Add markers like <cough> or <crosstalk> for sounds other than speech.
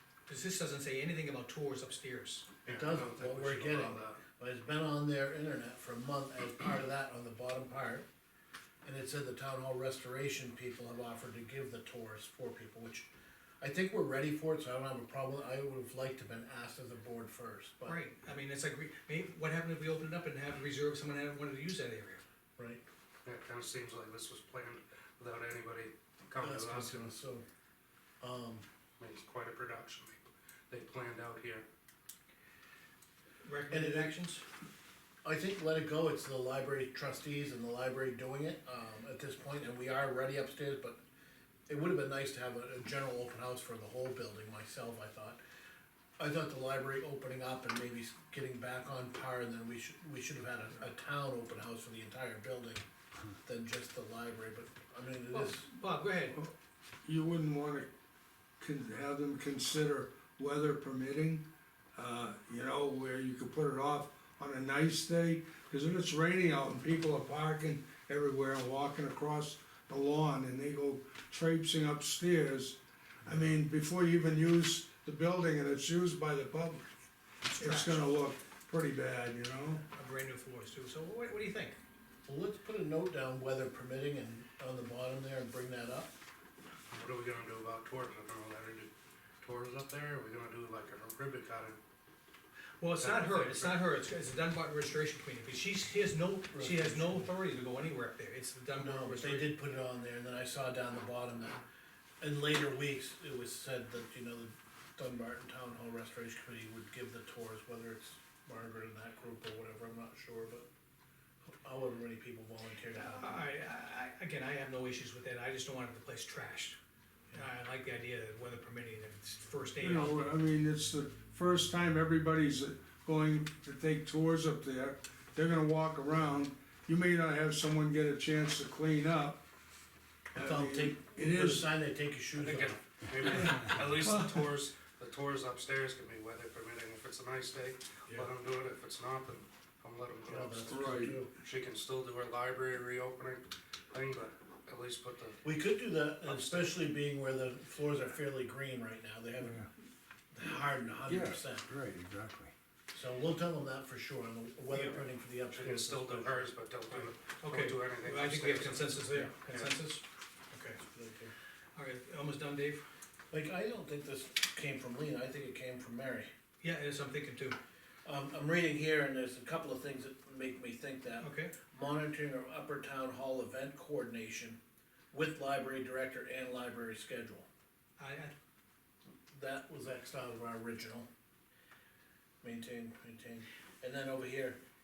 Cause this doesn't say anything about tours upstairs. It Yeah, I does, don't think what we we're should allow getting, that. but it's been on their internet for a month as part of that on the bottom part. And it said the town hall restoration people have offered to give the tours for people, which I think we're ready for it, so I don't have a problem, I would have liked to have been asked as a board first, but. Right, I mean, it's like, we- maybe, what happened if we opened it up and have reserved, someone had wanted to use that area? Right, Yeah, it kinda seems like this was planned without anybody coming that's to what I was us, I gonna assume. Um, mean, it's quite a production they, they planned out here. Recommended actions? I think let it go, it's the library trustees and the library doing it, um, at this point, and we are ready upstairs, but it would have been nice to have a, a general open house for the whole building myself, I thought. I thought the library opening up and maybe s- getting back on par, and then we should, we should have had a, a town open house for the entire building than just the library, but, I mean, it Bob, is, Bob, go ahead. you wouldn't wanna con- have them consider weather permitting, uh, you know, where you could put it off on a nice day, cause if it's raining out and people are parking everywhere and walking across the lawn and they go traipsing upstairs, I mean, before you even use the building and it's used by the public, it's trash. gonna look pretty bad, you know? A brand new floors too, so what, what do you think? well, let's put a note down, weather permitting, and on the bottom there, and bring that up. What are we gonna do about tours, I don't know, that are do tours up there, are we gonna do like a ribbon cutting? Well, it's not her, it's not her, it's, it's the Dunbar Restoration Committee, because she's, she has no, she has no authority to go anywhere up there, it's the Dunbar No, but they Restoration. did put it on there, and then I saw down the bottom that, in later weeks, it was said that, you know, the Dunbarton Town Hall Restoration Committee would give the tours, whether it's Margaret and that group or whatever, I'm not sure, but however many people volunteered. to help. Alright, I, I, again, I have no issues with that, I just don't want the place trashed. And I like the idea that weather permitting, that it's first aid. You know, I mean, it's the first time everybody's going to take tours up there. They're gonna walk around. You may not have someone get a chance to clean up. I They'll mean, take, It put a is, sign, they take your shoes I think off. it- <laughs> maybe, at least the tours, the tours upstairs can be weather permitting, if it's a nice day, let them do it, if it's not, then I'm let them You go know, that's upstairs. what you Right. do. She can still do her library reopening thing, but at least put the, We could do that, and especially being where the floors are fairly green right now, they haven't hardened a hundred percent. Right, exactly. So we'll tell them that for sure, and the weather Yeah. printing for the she can upstairs. still do hers, but don't do, Okay, don't do anything. I think we have upstairs. consensus there, Yeah. consensus? Okay, Okay. alright, almost done, Dave? Like, I don't think this came from Lean, I think it came from Mary. Yeah, that's what I'm thinking too, Um, I'm reading here and there's a couple of things that make me think that. okay? Monitoring of upper town hall event coordination with library director and library schedule. I, I, That was Xed out of our original. Maintain, maintain. And then over here,